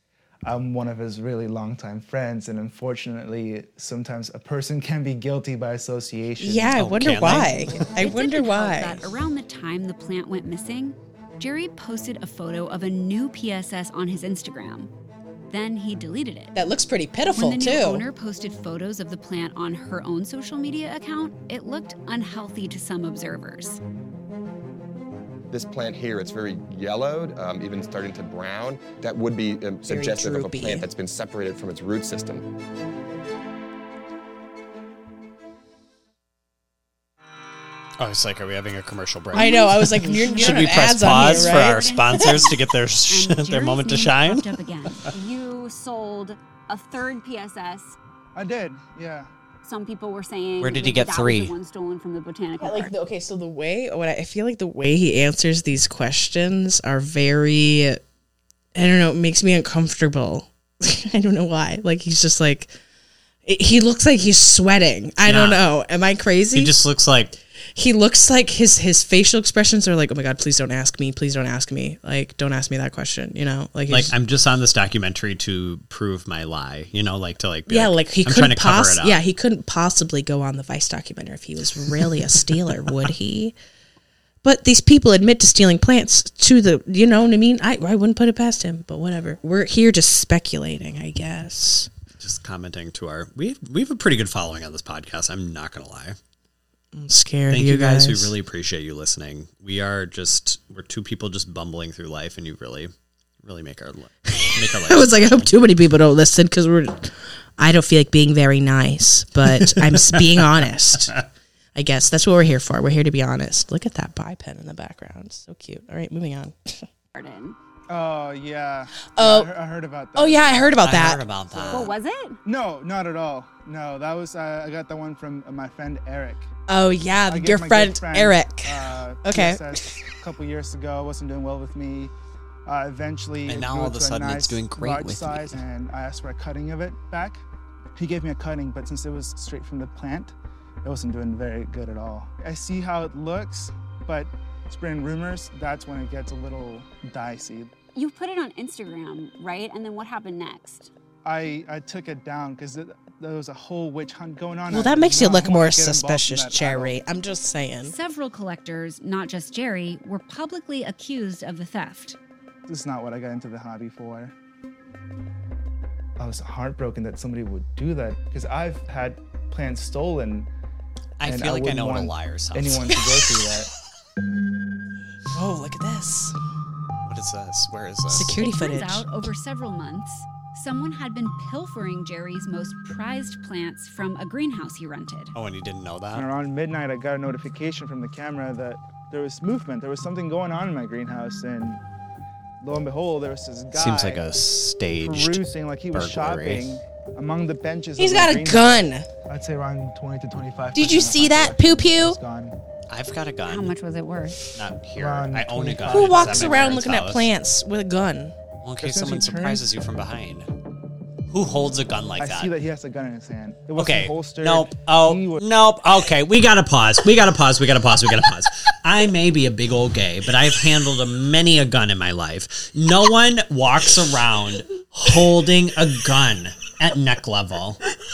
I'm one of his really longtime friends, and unfortunately, sometimes a person can be guilty by association. Yeah, I Oh, wonder can they? why. I It did wonder be called why. That around the time the plant went missing, Jerry posted a photo of a new PSS on his Instagram. Then he deleted it. That looks pretty pitiful, when the too. New owner posted photos of the plant on her own social media account. It looked unhealthy to some observers. This plant here, it's very yellowed, um, even starting to brown. That would be um, suggestive of a droopy. plant that's been separated from its root system. I was Oh, like, are we having a commercial break? I know, I was like, you're- you should don't we have ads press on here, pause right? for our sponsors to get their sh- their Jerry's moment to name shine? popped up again. you sold a third PSS. I did, yeah. Some people were saying. Where did that he get that was three? the one stolen from the botanical. like garden. okay, so the way what I, I feel like the way he answers these questions are very, I don't know, it makes me uncomfortable. I don't know why. Like he's just like, it, he looks like he's sweating. I don't Yeah. know. Am I crazy? He just looks like he looks like his his facial expressions are like, oh my god, please don't ask me, please don't ask me, like don't ask me that question, you know, like, like he's- I'm just on this documentary to prove my lie. You know, like to like be yeah, like, he I'm couldn't trying to cover poss- it up. yeah, he couldn't possibly go on the Vice documentary if he was really a stealer, would he? But these people admit to stealing plants to the, you know what I mean? I I wouldn't put it past him, but whatever. We're here just speculating, I guess. just commenting to our we we have a pretty good following on this podcast. I'm not gonna lie. I'm scared. Thank of you, you guys. guys. We really appreciate you listening. We are just we're two people just bumbling through life, and you really really make our li- make our life. I was like, I hope too many people don't listen because we're. I don't feel like being very nice, but I'm s- being honest. I guess that's what we're here for. We're here to be honest. Look at that biped in the background. So cute. All right, moving on. Garden. Oh yeah. Oh. I, he- I heard about that. Oh, yeah, I heard about I that. heard about What was it? No, not at all. No, that was uh, I got that one from my friend Eric. Oh, yeah, I gave your my good friend Eric. Uh, Okay. PSS A couple years ago, wasn't doing well with me. Uh, eventually, And it now grew all up of a to sudden it's nice, doing great large with me. size, and I asked for a cutting of it back. He gave me a cutting, but since it was straight from the plant, it wasn't doing very good at all. I see how it looks, but spreading rumors, that's when it gets a little dicey. You put it on Instagram, right? And then what happened next? I, I took it down because there was a whole witch hunt going on. Well, I that did makes you not look want more to get involved in suspicious, that at Jerry. I'm just saying. Several collectors, not just Jerry, were publicly accused of the theft. all. This is not what I got into the hobby for. I was heartbroken that somebody would do that because I've had plants stolen. I and feel like I wouldn't know what a want liar sounds Anyone to like. go through that. Oh, look at this. What is this? Where is this? Security it footage. Turns out, over several months, someone had been pilfering Jerry's most prized plants from a greenhouse he rented. Oh, and you didn't know And that. around midnight, I got a notification from the camera that there was movement. There was something going on in my greenhouse, and lo and behold, there was this guy Seems like a staged perusing like he was burglary. shopping among the benches. He's of got my a greenhouse. gun. I'd say around 20 to 25. Did you see that? Pew pew. I've got a gun. How much was it worth? Not here. Around I own a gun. Who Oh, It's at walks my around parents' looking at house. plants with a gun? Well, in case As soon as someone he turns- surprises you from behind. Who holds a gun like I that? see that he has a gun in his hand. It was Okay. holstered. Nope. Oh, nope. Okay. We got to pause. We got to pause. We got to pause. We got to pause. I may be a big old gay, but I've handled a many a gun in my life. No one walks around holding a gun at neck level.